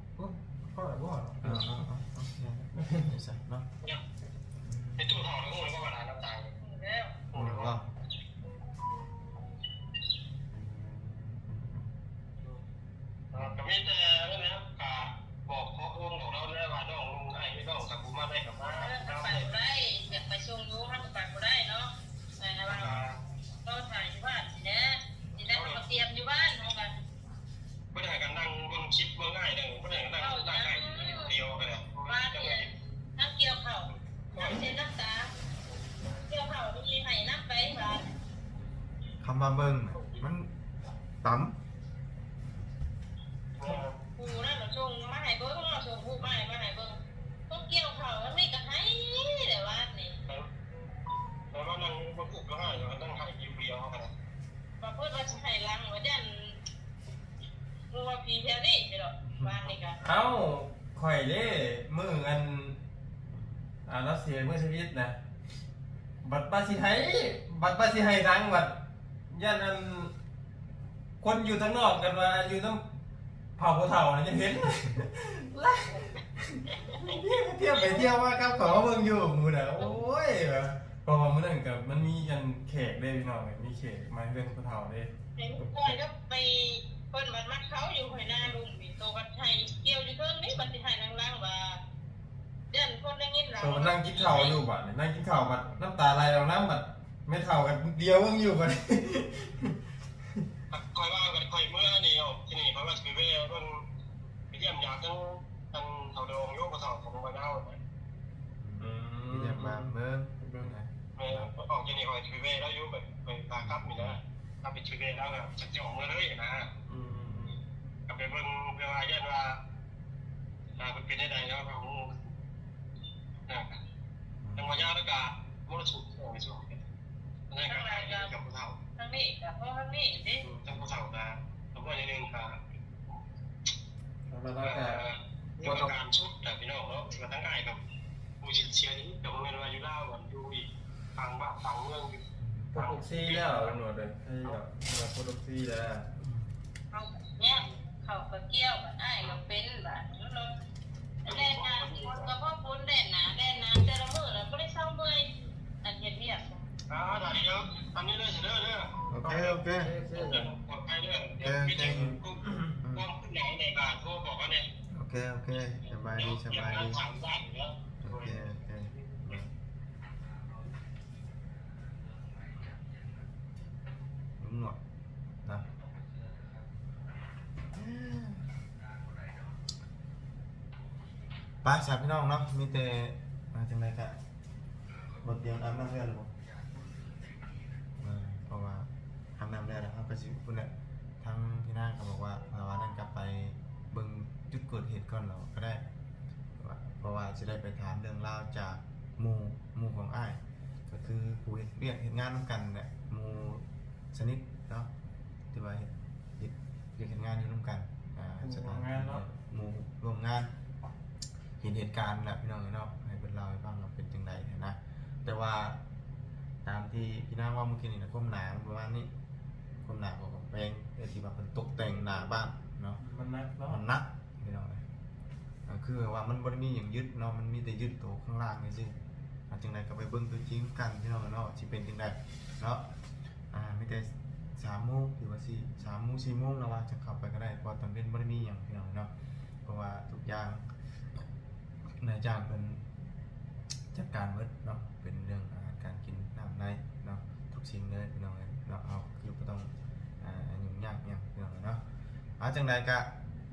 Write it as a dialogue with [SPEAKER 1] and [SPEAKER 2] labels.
[SPEAKER 1] โอ้ก็แบบว่า
[SPEAKER 2] เออเอาเอาเอาเอา ใส่เนาะ
[SPEAKER 3] ไอ้ตู้ทองแล้วงูแล้วก็มาหาน้ำตาล
[SPEAKER 4] แล้ว
[SPEAKER 2] ฮู้แล้วว่า
[SPEAKER 3] ก็มีแต่นั่นแหละกะบอกเขาลงบอกเราแล้วว่าน้องลุงไอ้ไม่ต้องกับกูมาได้กับมา
[SPEAKER 4] เออถ้าไปบ่ได้อยากไปส่งอยู่ทางไปบ่ได้เนาะแต่ว่าเราถ่ายอยู่บ้านสินะสิได้มาเตรียมอยู่บ้านเฮากัน
[SPEAKER 3] ไม่ได้กันนั่งบนคลิปเมื่อง่ายเลยไม่ได้กันนั่งตาไก่เดียวกันเลย
[SPEAKER 4] บ้านเนี่ยทั้งเกี่ยวข้าวน้ำเส้นน้ำตาเกี่ยวข้าวมีให้น้ำไปบ้าน
[SPEAKER 2] คำว่าเบิ่งน่ะมันต่ำ
[SPEAKER 4] ปูนั่นเราส่งมาให้เบิ้งเราส่งผู้มาให้มาให้เบิ้งต้องเกี่ยวเขาแล้วนี่ก็ให้แต่ว่านี่
[SPEAKER 3] แล้วก็นั่งบนกุกก็ง่ายนั่งไข่เดียวกัน
[SPEAKER 4] บางคนว่าจะให้ลังว่าจัน รัวพีเทนี่ใช่หรอบ้านนี่ก็
[SPEAKER 1] เอ้าข่อยเด้มืออันอ่ารัสเซียเมื่อชีวิตนะบัตรปาสิไทยบัตรปาสิไทยดังบัตรยันอันคนอยู่ทางนอกกันว่าอยู่น้ำเผาภูเฒ่าน่ะยังเห็นละเที่ยวไปเที่ยวมากับขอเบิ่งอยู่หมูน่ะโอ้ยแบบเพอมื้อนั้นกับมันมีอันแขกเด้พี่น้องมีแขกมาเรื่องภูเฒ่าเด้
[SPEAKER 4] เห็นก่อนก็ไป เพิ่นมันมัดเขาอยู่หอยหน้าลุงนี่โตกันไทยเกี่ยวอยู่เพิ่นนี่บัดสิให้ลังๆว่าเด่นคนได้ยินเรา
[SPEAKER 1] ตัวมันนั่งกินข้าวอยู่บัดนี่นั่งกินข้าวบัดน้ำตาไหลออกน้ำบัดไม่เท่ากันเดียวเบิ่งอยู่บัด
[SPEAKER 3] คอยว่างกันคอยเมื่อนี่เอาที่นี่เพราะว่าคือเว่มันไปเยี่ยมยาทั้งอันเขาดองโยกกระสอบของมาเน่าเนี่ย
[SPEAKER 1] อืม
[SPEAKER 2] ที่จะมาเบิ่งเบิ่งนะ
[SPEAKER 3] แม่ออกจากนี่คอยถือเวแล้วยุแบบไปตาครับนี่นะถ้าไปถือเวแล้วแบบจะจะออกมาเลยนะ
[SPEAKER 1] อืม
[SPEAKER 3] กับไปเบิ่งเวลาเย็นว่าอ่า เป็นเป็นได้ใดแล้วของนะจังหวะยาแล้วก็มรสุมโอ้ยสุดนั่นก็กับผู้เฒ่า
[SPEAKER 4] ทั้งนี้กับพ่อทั้งนี้ดิ
[SPEAKER 3] จังผู้เฒ่านะแล้วก็อย่างนึงค่ะ
[SPEAKER 1] ธรรม
[SPEAKER 3] เอ่
[SPEAKER 1] ดาแต่
[SPEAKER 3] อเรื่องการชุดแต่พี่น้องเนาะที่ว่าทั้งง่ายกับผู้ชิดเชื้อนี้กับเงินวายุล่าวันอยู่อีกฟังว่าฟังเรื่องอยู่
[SPEAKER 1] พวกออกซี่แล้วหนวดเลยให้แบบมาพวกออกซี่แล้ว
[SPEAKER 4] เขาเนี่ยเขาก็เกี่ยวกับไอ้ก็เป็นแบบนั้น เลยแดนนก็พ่อปุ้นแดนนาแดนนาแต่ละมือเราก็ได้เศร้าเมื่อยอันเห็นเรียก
[SPEAKER 3] อ่าได้เยวอันนี้เลยเสนอเด้อ
[SPEAKER 2] โอเคโอเค
[SPEAKER 3] ปลอดภัยเด้อเดี๋ยวพี่จะก็ก็ขึ้นไหนในการโทรบอกว่าเนี่ย
[SPEAKER 2] โอเคโอเคสบายดีสบายดีโอเคโอเคลุงหนวดนะไป้าสามพี่น้องเนาะมีแต่มาจังไรกะบทเดียวน้ำน้ำเลือดหรือเปล่าเออเพราะว่าทำน้ำเลือดแล้วเขาก็สิพูดแหละทั้งพี่นางก็บอกว่าเราว่านั่นกลับไปเบิ่งจุดเกิดเหตุก่อนเราก็ได้ว่าเพราะว่าจะได้ไปถามเรื่องราวจากหมู่หมู่ของอ้าย ก็คือผู้เฮ็ดเรียกเฮ็ดงานร่วมกันเนี่ยหมู่สนิทเนาะที่ว่าเฮ็ดเฮ็ดเรียกเฮ็ดงานอยู่ร่วมกันอ่าสถานหมู่ร่วมงาน เห็นเหตุการณ์แหละพี่น้องเนาะให้เป็นเราให้ฟังว่าเป็นจังไดนะแต่ว่าตามที่พี่นางว่าเมื่อกี้นี่นะก้มหนาประมาณนี้ก้มหนาของแปลงเพื่อที่ว่าเป็นตกแต่งหน้าบ้านเนาะ
[SPEAKER 1] มันนักเนาะ
[SPEAKER 2] มันหนักพี่น้องเอ้ยก็คือว่ามันบ่ได้มีอย่างยึดเนาะมันมีแต่ยึดตัวข้างล่างนี่สิอาจังไดก็ไปเบิ่งตัวจริงกันพี่น้องเนาะสิเป็นจังไดเนาะอ่ามีแต่3โมงหรือว่า4 3โมง4โมงแล้วว่าจะเข้าไปก็ได้เพราะตอนเย็นบ่ได้มีหยังพี่น้องเนาะเพราะว่าทุกอย่าง นายจ้างเพิ่นจัดการหมดเนาะเป็นเรื่องอาหารการกินน้ำในเนาะทุกสิ่งเลยพี่น้องเอ้ยเนาะเอาคือบ่ต้องอ่ายุ่งยากหยังพี่น้องเอ้ยเนาะอาจังใดกะ